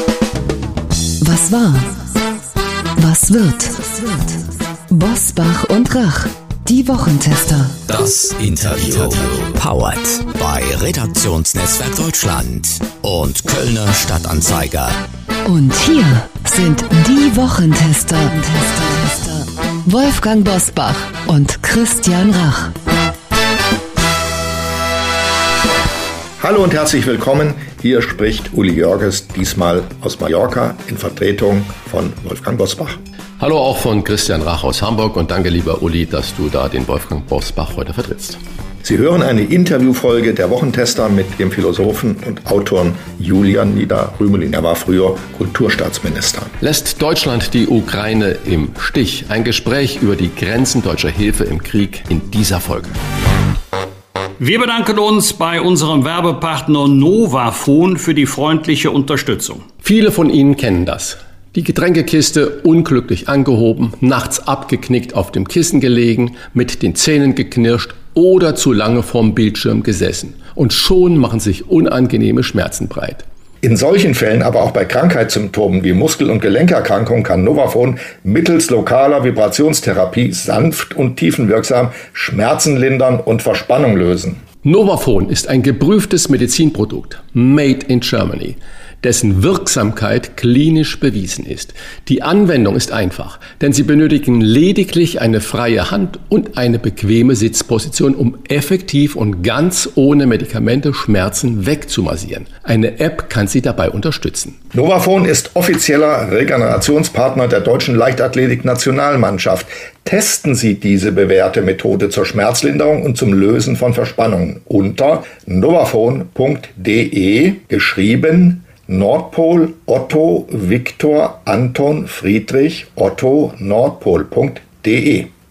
Was war? Was wird? Bosbach und Rach. Die Wochentester. Das Interview. Powered bei Redaktionsnetzwerk Deutschland und Kölner Stadtanzeiger. Und hier sind die Wochentester. Wolfgang Bosbach und Christian Rach. Hallo und herzlich willkommen. Hier spricht Uli Jörges, diesmal aus Mallorca in Vertretung von Wolfgang Bosbach. Hallo auch von Christian Rach aus Hamburg und danke lieber Uli, dass du da den Wolfgang Bosbach heute vertrittst. Sie hören eine Interviewfolge der Wochentester mit dem Philosophen und Autoren Julian Nieder-Rümelin. Er war früher Kulturstaatsminister. Lässt Deutschland die Ukraine im Stich? Ein Gespräch über die Grenzen deutscher Hilfe im Krieg in dieser Folge. Wir bedanken uns bei unserem Werbepartner Novafon für die freundliche Unterstützung. Viele von Ihnen kennen das. Die Getränkekiste unglücklich angehoben, nachts abgeknickt auf dem Kissen gelegen, mit den Zähnen geknirscht oder zu lange vorm Bildschirm gesessen. Und schon machen sich unangenehme Schmerzen breit. In solchen Fällen, aber auch bei Krankheitssymptomen wie Muskel- und Gelenkerkrankungen kann Novafon mittels lokaler Vibrationstherapie sanft und tiefenwirksam Schmerzen lindern und Verspannung lösen. Novafon ist ein geprüftes Medizinprodukt, made in Germany dessen Wirksamkeit klinisch bewiesen ist. Die Anwendung ist einfach, denn Sie benötigen lediglich eine freie Hand und eine bequeme Sitzposition, um effektiv und ganz ohne Medikamente Schmerzen wegzumassieren. Eine App kann Sie dabei unterstützen. Novafon ist offizieller Regenerationspartner der deutschen Leichtathletik-Nationalmannschaft. Testen Sie diese bewährte Methode zur Schmerzlinderung und zum Lösen von Verspannungen unter novafon.de geschrieben Nordpol Otto Viktor Anton Friedrich Otto Nordpol.de.